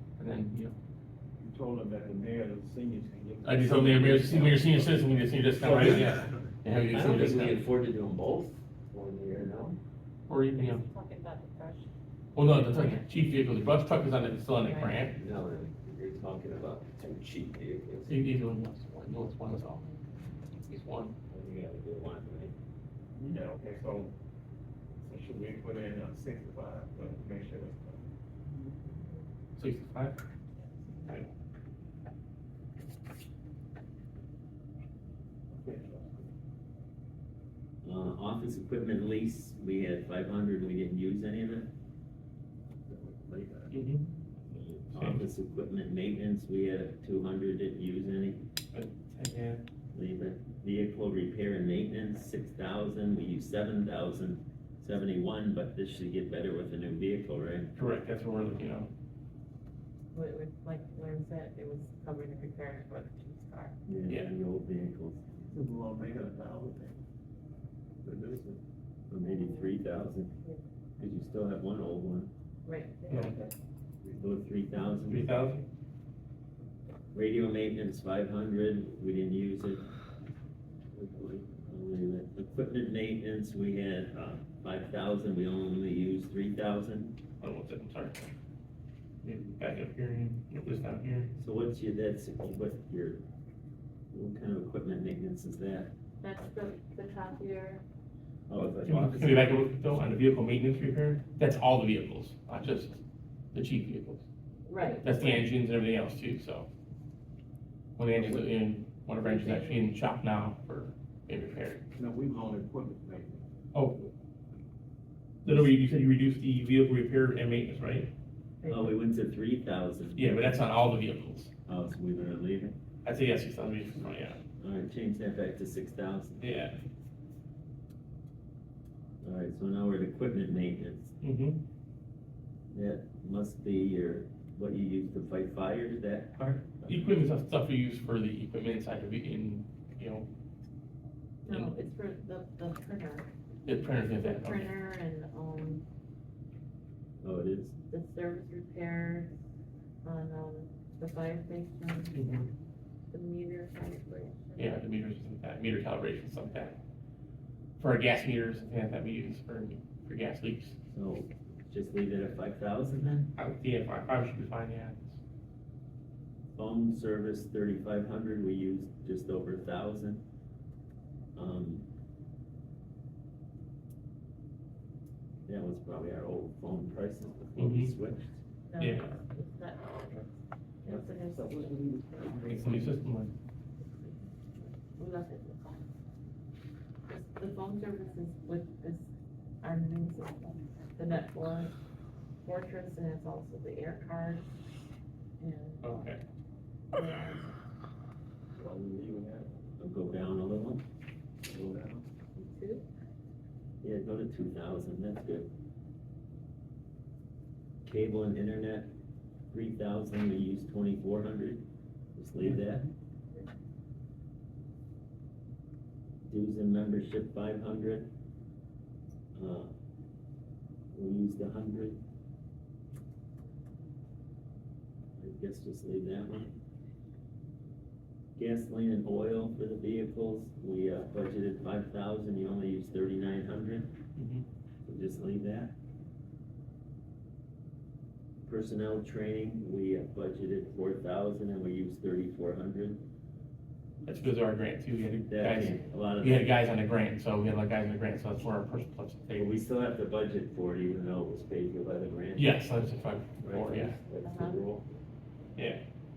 And then, you know, You told them that the mayor, the seniors can get. I just told them, we're, we're senior citizen, we just need this kind right, yeah. Yeah, I we just need don't this think we can kind, afford to do them both one year, no? or, you know, Talking about the brush. well, no, that's like cheap vehicles, the bus truck is on, the- still on the grant, No, no, you're talking about two cheap vehicles. See, either one, wants one, no, it's one, it's all. It's one, You gotta do one, right? Yeah, okay, so, so should we put in uh, sixty-five, but make sure that's. sixty-five. Uh, office equipment lease, we had five hundred, we didn't use any of it. Mhm. Office equipment maintenance, we had two hundred, didn't use any. Yeah, Leave it. Vehicle repair and maintenance, six thousand, we used seven thousand seventy-one, but this should get better with a new vehicle, right? correct, that's what we're looking at. Well, it was like Lynn said, it was covering the repairs for the chief's car. Yeah. The old vehicles, We won't make it a thousand. the new one, or maybe three thousand, cause you still have one old one. Right. Yeah. Go three thousand. Three thousand? Radio maintenance, five hundred, we didn't use it. Only the Equipment maintenance, we had, uh, five thousand, we only used three thousand, Oh, what's that, I'm sorry. Yeah, Back up here, and get this down here. so what's your, that's, what your, what kind of equipment maintenance is that? That's the, the copier. Oh, it's Can like- we back up though, on the vehicle maintenance repair? That's all the vehicles, not just the cheap vehicles. Right. That's the engines and everything else too, so. One engine's in, one of our engines actually in shop now for being repaired. No, we own equipment maintenance. Oh. Then you said you reduced the vehicle repair and maintenance, right? Oh, we went to three thousand. Yeah, but that's not all the vehicles. Oh, so we were leaving, I'd say yes, six thousand vehicles, oh, yeah, alright, change that back to six thousand, yeah. alright, so now we're at equipment maintenance, Mm-hmm. that must be your, what you use to fight fire, that part? Equipment stuff, stuff we use for the equipment inside of it, in, you know, No, it's for the, the printer. the printers and The that. okay. printer and, um, Oh, it is? the service repairs on, um, the fire station, Mhm. the meter calibration. Yeah, the meters and that, meter calibration, stuff like that. For our gas meters, and things that we use for, for gas leaks. So just leave it at five thousand then? I would, yeah, five, five should be fine, yeah. Phone service thirty-five hundred, we used just over a thousand. Um. That was probably our old phone prices before we Mhm. switched. No, Yeah. it's not- it's a new system. It's a new system, like, We left it in the phone. This- The phone service is with, is our new system, the net one fortress, and it's also the air card. And uh, okay. Well, we leaving that, So Go down a little, go down. two, yeah, go to two thousand, that's good. Cable and internet, three thousand, we used twenty-four hundred, just leave that. Dues and membership, five hundred. Uh, we used a hundred. I guess just leave that one. Gasoline and oil for the vehicles, we uh, budgeted five thousand, you only used thirty-nine hundred, Mhm. so just leave that. Personnel training, we uh, budgeted four thousand and we used thirty-four hundred. That's because of our grant too, we had That, guys, came- a lot of, we had guys on the grant, so we had like guys on the grant, so that's where our personal plus Hey, we still have to budget for it even though it was paid for by the grant. Yes, that's a five, Right? four, Oh, yeah, That's the Uh-huh. rule. Yeah.